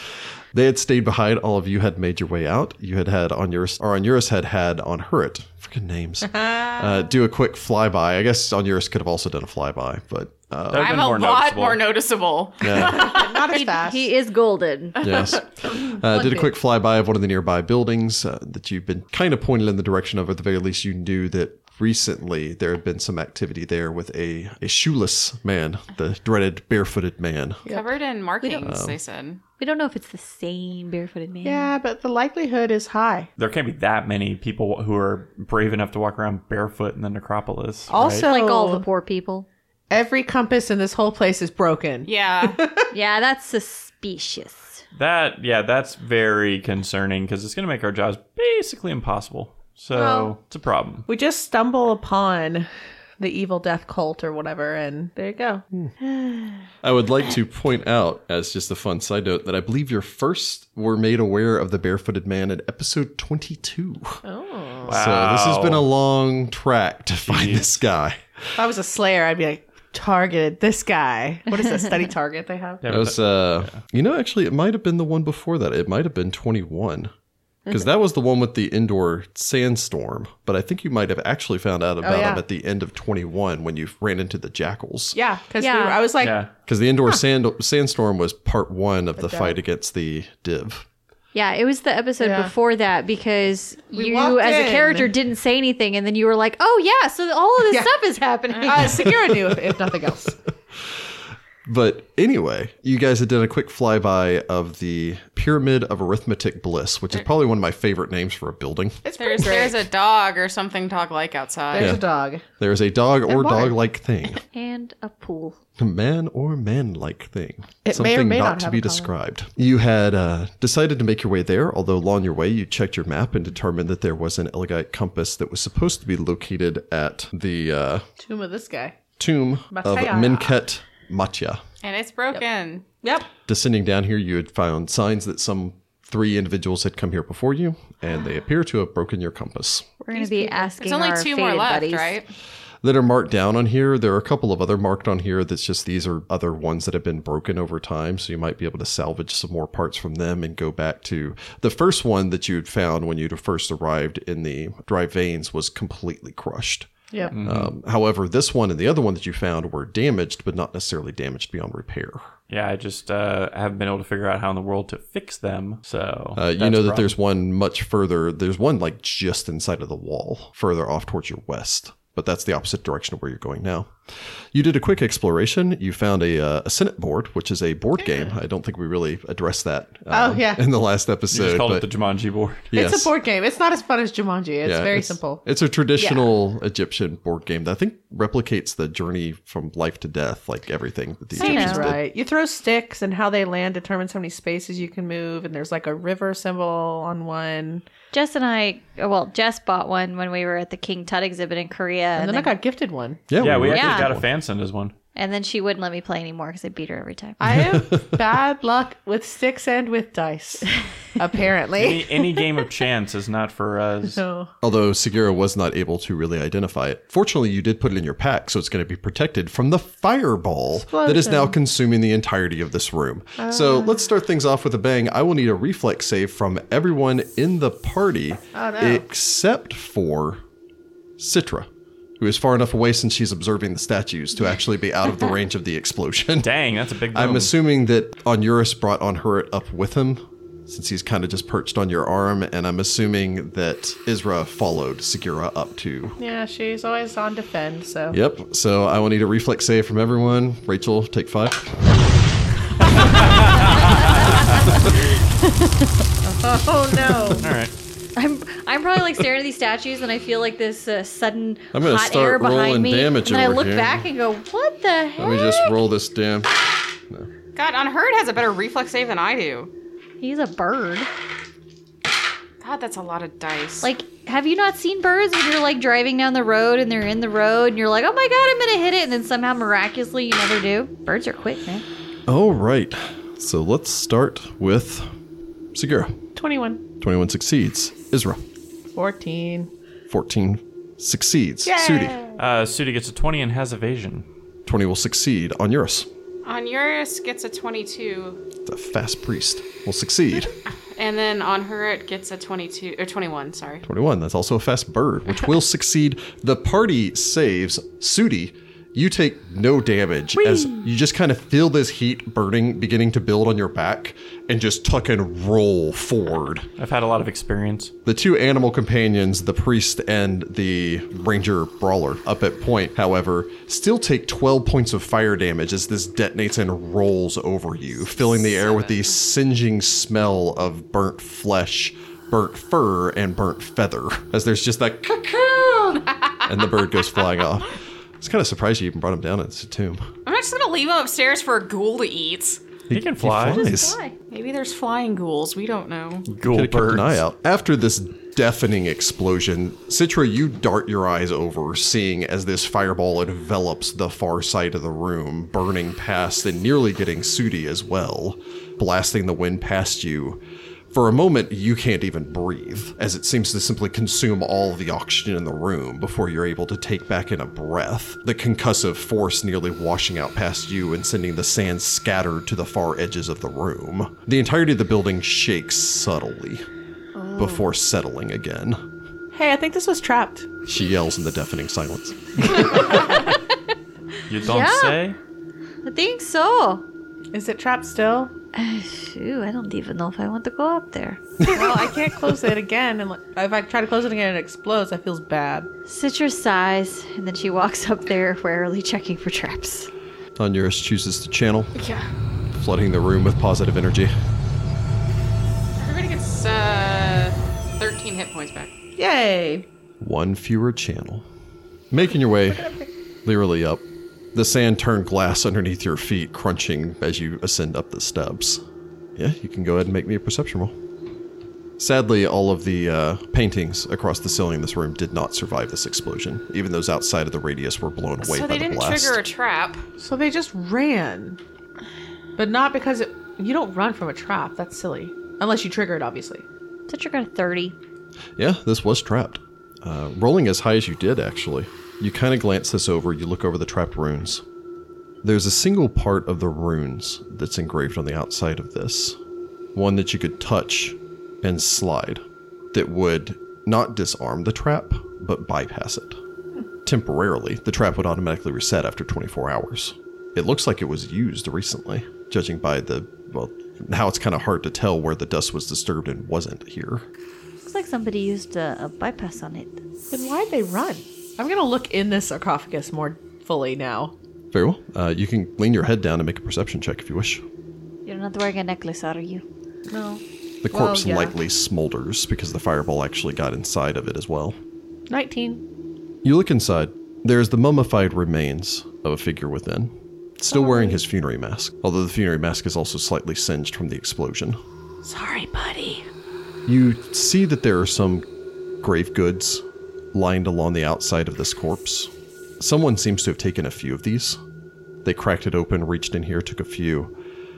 They had stayed behind. All of you had made your way out. You had had on Eurus, or on Eurus had had on Hurrit. Freaking names. uh, do a quick flyby. I guess on Eurus could have also done a flyby, but uh, That would've I'm been a more lot noticeable. more noticeable. Not as fast. He is golden. Yes. Uh, did a quick flyby of one of the nearby buildings uh, that you've been kind of pointed in the direction of. At the very least, you knew that recently there had been some activity there with a, a shoeless man, the dreaded barefooted man. Covered in markings, they said. We don't know if it's the same barefooted man. yeah, but the likelihood is high. there can't be that many people who are brave enough to walk around barefoot in the necropolis. Oh. right? Also, Like all the poor people. every compass in this whole place is broken. Yeah. Yeah, that's suspicious. that yeah, that's very concerning because it's going to make our jobs basically impossible. So Oh. it's a problem. We just stumble upon the evil death cult or whatever, and there you go. I would like to point out, as just a fun side note, that I believe your first were made aware of the barefooted man in episode 22. Oh, Wow. So this has been a long track to find Jeez. this guy. if I was a slayer, I'd be like targeted. This guy. What is that study target they have? Yeah, That but was, uh, you know, actually, it might have been the one before that. It might have been 21. Mm-hmm. Because that was the one with the indoor sandstorm. But I think you might have actually found out about Oh, yeah. him at the end of 21 when you ran into the jackals. Yeah, because Yeah. I was like, yeah. Because the indoor sand, sandstorm was part one of the fight against the div. Yeah, it was the episode Yeah. before that because We you, walked as a in. character, didn't say anything, and then you were like, "Oh yeah, so all of this Yeah. stuff is happening." Uh, Segura knew, if, if nothing else. But anyway, you guys had done a quick flyby of the Pyramid of Arithmetic Bliss, Mm. which is probably one of my favorite names for a building. It's there's there's a dog or something dog like outside. There's Yeah. a dog. There is a dog or water. dog like thing, and a pool. a man or man like thing. It may or Something may not, not to have be a color. described. You had uh, decided to make your way there, although along your way you checked your map and determined that there was an Elegite compass that was supposed to be located at the uh, Tomb of this guy. tomb of Mataya. Menket Matya. And it's broken. Yep. descending down here, you had found signs that some three individuals had come here before you, and they appear to have broken your compass. We're gonna be asking. It's only our two more fated left, buddies. right? That are marked down on here. There are a couple of other marked on here. That's just these are other ones that have been broken over time, so you might be able to salvage some more parts from them and go back to the first one that you had found when you would first arrived in the dry veins was completely crushed. Yep. Um, however, this one and the other one that you found were damaged, but not necessarily damaged beyond repair. Yeah, I just uh, haven't been able to figure out how in the world to fix them. So Uh, you that's know that a problem. there's one much further. There's one like just inside of the wall, further off towards your west. But that's the opposite direction of where you're going now. You did a quick exploration. You found a, uh, a Senate board, which is a board game. I don't think we really addressed that. uh, Oh, yeah. in the last You episode. just called but it the Jumanji board. yes. It's a board game. It's not as fun as Jumanji. It's Yeah, very simple. It's a traditional Egyptian board game that I think replicates the journey from life to death, like everything that the Seems Egyptians That's did. right. You throw sticks, and how they land determines how many spaces you can move. And there's like a river symbol on one. Jess and I, well, Jess bought one when we were at the King Tut exhibit in Korea, And, and, then then, I got gifted one. Yeah, Yeah, we were- actually Yeah. got a fan send us one. and then she wouldn't let me play anymore because I beat her every time. I have bad luck with sticks and with dice, apparently. Any, any game of chance is not for us. so Although Segura was not able to really identify it. Fortunately, you did put it in your pack, so it's going to be protected from the fireball that is now consuming the entirety of this room. so let's start things off with a bang. I will need a reflex save from everyone in the party except for Citra, who is far enough away since she's observing the statues to actually be out of the range of the explosion. Dang, that's a big. Boom. I'm assuming that Onuris brought Onhurit up with him, since he's kind of just perched on your arm, and I'm assuming that Isra followed Segura up too. yeah, she's always on defend. So Yep. So I will need a reflex save from everyone. Rachel, take five. oh no, All right. I'm I'm probably like staring at these statues, and I feel like this uh, sudden I'm gonna hot start air rolling behind me, damage and then I over look here. back and go, "What the heck?" Let me just roll this damn. God, Unheard has a better reflex save than I do. He's a bird. God, that's a lot of dice. Like, have you not seen birds when you're like driving down the road and they're in the road and you're like, "Oh my god, I'm gonna hit it," and then somehow miraculously you never do. Birds are quick, man. All right. So let's start with Segura. 21, 21 succeeds. Isra. 14. 14 succeeds. Sudi. Uh, Sudi gets a twenty and has evasion. 20 will succeed. Onuris. Onuris gets a 22, The fast priest will succeed. and then Onhurit gets a 22 or 21. Sorry. 21. That's also a fast bird, which will succeed. The party saves. Sudi, you take no damage as you just kind of feel this heat burning beginning to build on your back and just tuck and roll forward. I've had a lot of experience. The two animal companions, the priest and the ranger brawler up at point, however, still take 12 points of fire damage as this detonates and rolls over you, filling the air with the singeing smell of burnt flesh, burnt fur, and burnt feather. As there's just that cocoon, and the bird goes flying off. It's kind of surprised you even brought him down into the tomb. I'm not just gonna leave him upstairs for a ghoul to eat. He, can fly. Nice. Maybe there's flying ghouls. We don't know. Ghoul Could have kept an eye birds. out. After this deafening explosion, Citra, you dart your eyes over, seeing as this fireball envelops the far side of the room, burning past and nearly getting Sudi as well, blasting the wind past you. For a moment, you can't even breathe, as it seems to simply consume all the oxygen in the room before you're able to take back in a breath. The concussive force nearly washing out past you and sending the sand scattered to the far edges of the room. The entirety of the building shakes subtly before settling again. Hey, I think this was trapped. She yells in the deafening silence. You don't Yeah. say. I think so. Is it trapped still? Ooh, I don't even know if I want to go up there. well, I can't close it again. And like, if I try to close it again, it explodes. That feels bad. Citrus sighs, and then she walks up there, warily checking for traps. Onuris chooses to channel, Yeah. flooding the room with positive energy. Everybody gets uh, 13 hit points back. Yay! One fewer channel. Making your way leerily up, the sand turned glass underneath your feet, crunching as you ascend up the steps. Yeah, you can go ahead and make me a perception roll. Sadly, all of the uh, paintings across the ceiling of this room did not survive this explosion. Even those outside of the radius were blown away so by they the didn't blast. trigger a trap. So they just ran, but not because it. You don't run from a trap. That's silly. Unless you trigger it, obviously. So trigger 30. Yeah, this was trapped. Uh, rolling as high as you did, actually. You kind of glance this over, you look over the trapped runes. There's a single part of the runes that's engraved on the outside of this. One that you could touch and slide that would not disarm the trap, but bypass it. Temporarily, the trap would automatically reset after 24 hours. It looks like it was used recently, judging by the, well, now it's kind of hard to tell where the dust was disturbed and wasn't here. Looks like somebody used a, a bypass on it. Then why'd they run? I'm gonna look in this sarcophagus more fully now. Very well. Uh, you can lean your head down and make a perception check if you wish. You're not wearing a necklace, are you? No. The corpse yeah. lightly smolders because the fireball actually got inside of it as well. 19. You look inside. There's the mummified remains of a figure within, still wearing his funerary mask, although the funerary mask is also slightly singed from the explosion. Sorry, buddy. You see that there are some grave goods lined along the outside of this corpse. Someone seems to have taken a few of these. They cracked it open, reached in here, took a few.